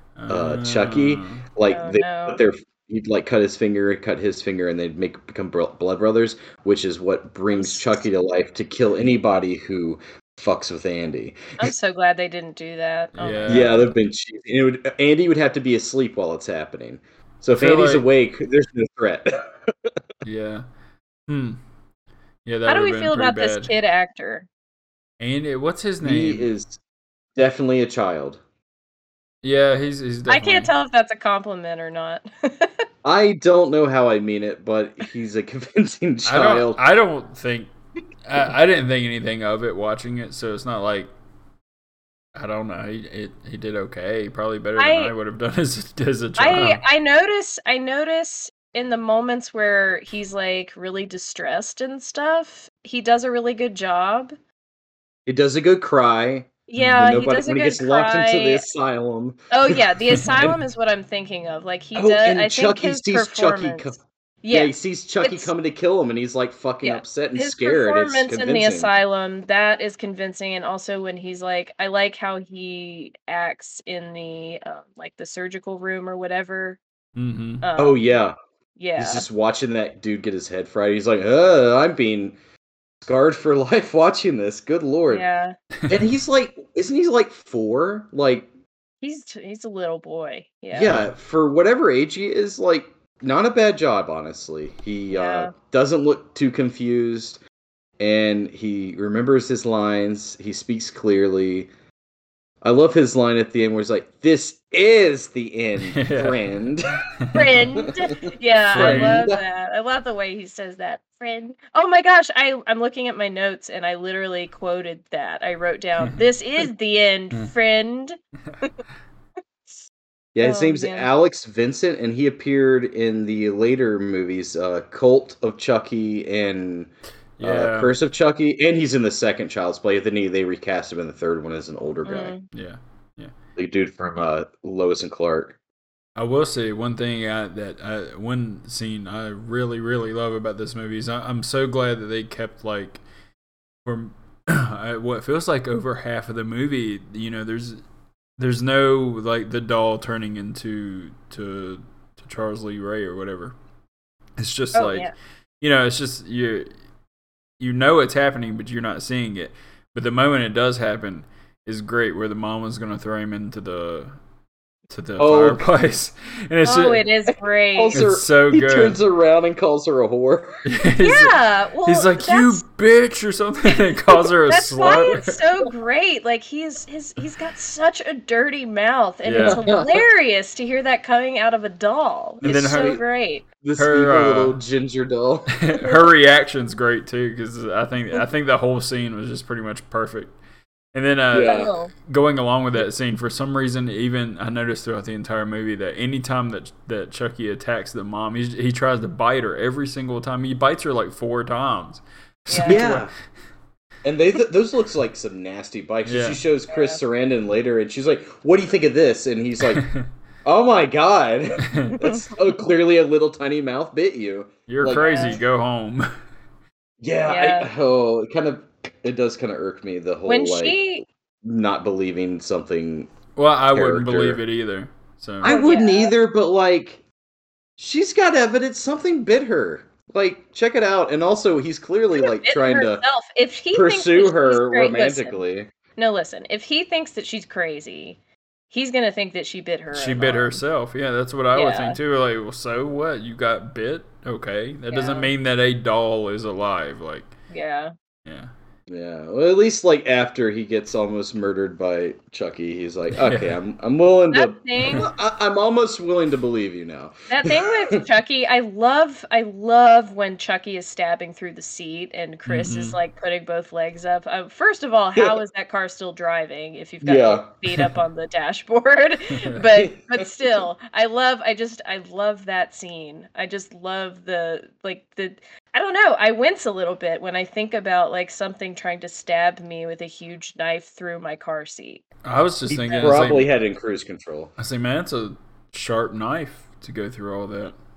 Uh, Chucky? Uh, like Oh, they no. put their he'd like cut his finger, cut his finger, and they'd make become bro- blood brothers, which is what brings s- Chucky to life to kill anybody who fucks with Andy. I'm so glad they didn't do that. Oh my Yeah. God. Yeah, they've been cheap. And it would, Andy would have to be asleep while it's happening. So if Feel Andy's like- awake, there's no threat. Yeah. Hmm. Yeah. That How do would've we been feel pretty about bad. this kid actor? And it- what's his name? he is definitely a child. yeah, he's he's. I can't definitely- tell if that's a compliment or not. I don't know how I mean it, but he's a convincing I child. don't. I don't think. I, I didn't think anything of it watching it, so it's not like. I don't know. He it, he did okay. Probably better than I, I- Uh-huh. would have done as as a child. I I notice I notice in the moments where he's like really distressed and stuff, he does a really good Mm, job. It does a good cry. Yeah, when Uh, he nobody, does a when good he gets cry. locked into the asylum. Oh yeah, the asylum is what I'm thinking of. Like he oh, does. and I think Chucky his sees Chucky. performance. co- yeah. yeah, he sees Chucky it's- coming to kill him, and he's like fucking Yeah. upset and his scared. It's performance in the convincing. asylum that is convincing, and also when he's like, I like how he acts in the um, like the surgical room or whatever. Mm-hmm. Um, Oh yeah. yeah, he's just watching that dude get his head fried. He's like, "Ugh, I'm being scarred for life watching this. Good lord!" yeah. And he's like, "Isn't he like four? Like, He's he's a little boy. yeah. Yeah. for whatever age he is, like, not a bad job, honestly. He Yeah. uh, doesn't look too confused, and he remembers his lines. He speaks clearly." I love his line at the end where he's like, This is the end, Yeah. friend. friend. Yeah, Friend. I love that. I love the way he says that. Friend. Oh my gosh, I I'm looking at my notes and I literally quoted that. I wrote Mm-hmm. down, "This is the end, friend." Yeah, his Oh, name's man. Alex Vincent, and he appeared in the later movies, uh, Cult of Chucky and yeah. uh, Curse of Chucky, and he's in the second Child's Play. Then he, they recast him in the third one as an older guy, Mm. yeah. the dude from uh, Lois and Clark. I will say one thing I, that I, one scene I really really love about this movie is I, I'm so glad that they kept like from uh, what feels like over half of the movie. You know, there's there's no like the doll turning into to to Charles Lee Ray or whatever. It's just Oh, like yeah. you know, it's just you you know it's happening, but you're not seeing it. But the moment it does happen is great, where the mom was gonna throw him into the to the Oh. fireplace, and it's Oh, ju- it is great. Also- it's so he good. turns around and calls her a whore. He's- yeah. Well, he's like you that's- bitch or something, and calls her a That's why it's slut. so great. Like he's his he's got such a dirty mouth, and it's Yeah. hilarious to hear that coming out of a doll. And It's then so her- great. This Her, evil uh, little ginger doll. her reaction's great too, because I think I think the whole scene was just pretty much perfect. And then uh, Yeah. Oh. going along with that scene, for some reason, even I noticed throughout the entire movie that anytime that that Chucky attacks the mom, he he tries to bite her every single time. He bites her like four times. Yeah. yeah. And they th- those looks like some nasty bites. Yeah. She shows Chris Yeah. Sarandon later, and she's like, "What do you think of this?" And he's like, "Oh my god." That's so clearly a little tiny mouth bit you. You're Like- uh, crazy. Yeah. Go home. Yeah, Yeah. I, oh, it kind of it does kind of irk me the whole When like she not believing something. Well, I wouldn't Character. believe it either. So I Oh, wouldn't yeah. either, but like she's got evidence something bit her. Like check it out, and also he's clearly like bit trying herself, if he to thinks that pursue she's her cra- listen, romantically. no, listen. If he thinks that she's crazy, he's gonna think that she bit her. she own bit arm. herself. Yeah, that's what I would Yeah. think too. Like, well, so what? You got bit? Okay, that doesn't Yeah. mean that a doll is alive. Like, Yeah. yeah, Yeah, well, at least like after he gets almost murdered by Chucky, he's like, okay, Yeah. I'm I'm willing to. That thing. I, I'm almost willing to believe you now. That thing with Chucky, I love I love when Chucky is stabbing through the seat and Chris is Mhm. like putting both legs up. Um, first of all, how is that car still driving if you've got Yeah. both feet up on the dashboard? but but still, I love I just I love that scene. I just love the like the I don't know, I wince a little bit when I think about like something trying to stab me with a huge knife through my car seat. I was just He thinking. I was like- probably had it in cruise control. I say, man, it's a sharp knife to go through all that.